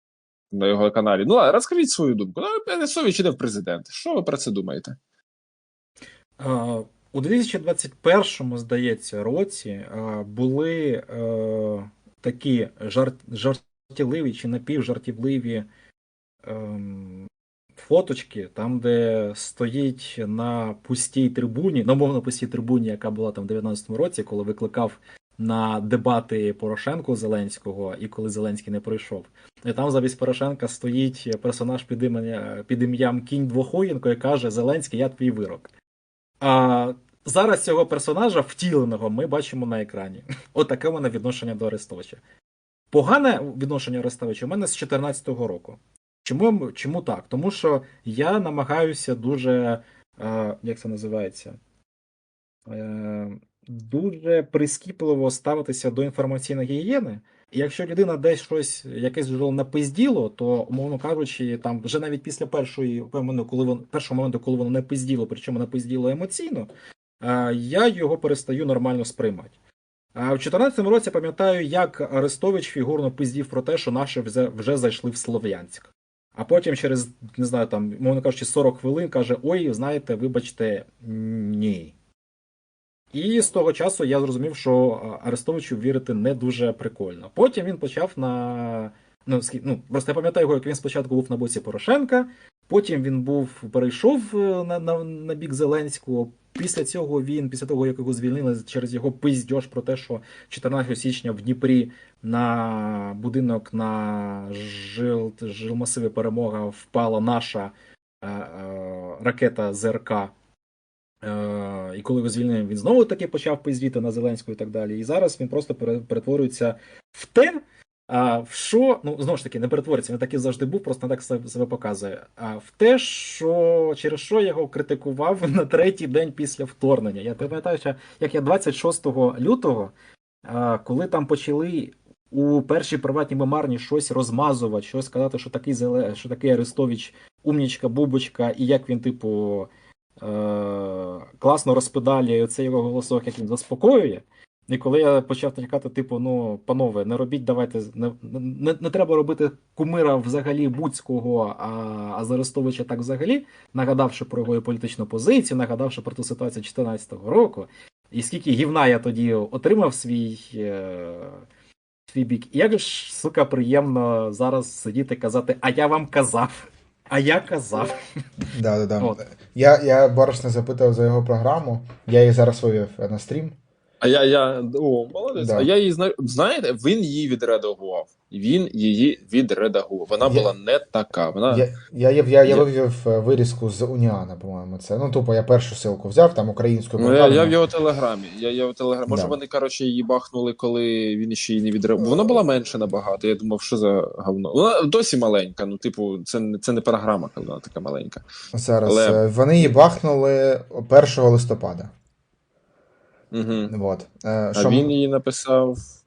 на його каналі. Ну, а розкажіть свою думку. Ну, Арестович іде в президенти. Що ви про це думаєте? Е, У 2021, здається, році е, були е, такі жарт, жартівливі чи напівжартівливі ем, фоточки, там, де стоїть на пустій трибуні, на умовно пустій трибуні, яка була там в 90-му році, коли викликав на дебати Порошенко Зеленського, і коли Зеленський не прийшов. І там замість Порошенка стоїть персонаж під ім'я- під ім'ям Кінь Двохоєнко і каже: Зеленський, я твій вирок. А зараз цього персонажа втіленого ми бачимо на екрані. Отаке в мене відношення до Арестовича. Погане відношення Арестовича у мене з 2014 року. Чому, чому так? Тому що я намагаюся дуже, е, як це називається, е, дуже прискіпливо ставитися до інформаційної гігієни. І якщо людина десь щось, якесь джерело напизділо, то, умовно кажучи, там вже навіть після першої коли воно першого моменту, коли воно напизділо, причому напизділо емоційно, е, я його перестаю нормально сприймати. А в 2014 році пам'ятаю, як Арестович фігурно пиздів про те, що наші вже, вже зайшли в Слов'янськ. А потім через, не знаю, там, мовно кажучи, 40 хвилин каже: Ой, знаєте, вибачте, ні. І з того часу я зрозумів, що Арестовичу вірити не дуже прикольно. Потім він почав на. Ну, ну, просто я пам'ятаю його, як він спочатку був на боці Порошенка, потім він був перейшов е, на, на, на бік Зеленського. Після цього він, після того, як його звільнили через його пиздьош про те, що 14 січня в Дніпрі на будинок на жил, жилмасиві перемога впала наша е, е, ракета ЗРК. Е, і коли його звільнили, він знову таки почав пиздіти на Зеленську і так далі. І зараз він просто пере- перетворюється в те, а, в що, ну знову ж таки, не перетворюється, він такий завжди був, просто не так себе показує. А в те, що через що я його критикував на третій день після вторгнення. Я пам'ятаю, як я 26 лютого, коли там почали у першій приватній мемарні щось розмазувати, щось сказати, що такий Зеле, що такий Арестович умнічка, бубочка, і як він, типу, е- класно розпедалює цей його голосок, як він заспокоює. І коли я почав натякати, типу, ну, панове, не робіть, давайте, не, не, не треба робити кумира взагалі будь-кого, а, а з так взагалі, нагадавши про його політичну позицію, нагадавши про ту ситуацію 2014 року, і скільки гівна я тоді отримав свій, е, свій бік. І як ж, сука, приємно зараз сидіти і казати, а я вам казав. А я казав. Да, да, да. От. Я, я Борошна запитав за його програму, я її зараз вивів на стрім. А я, я о, молодець. Да. А я її знаю. Знаєте, він її відредагував. Він її відредагував. Вона Я- була не така. Вона Я, я, я, я, я вивів е, вирізку з Уніана, по-моєму, це. Ну, тупо, я першу ссылку взяв, там українською Ну, я, я в його телеграмі. Я, я в телеграмі. Може, Да. вони, коротше, її бахнули, коли він ще її не відреагував. Вона була менше набагато. Я думав, що за говно. Вона досі маленька. Ну, типу, це, не- це не програма, коли вона така маленька. Зараз. Але- е, Вони її бахнули 1 листопада. Угу. Вот. Е, А він її написав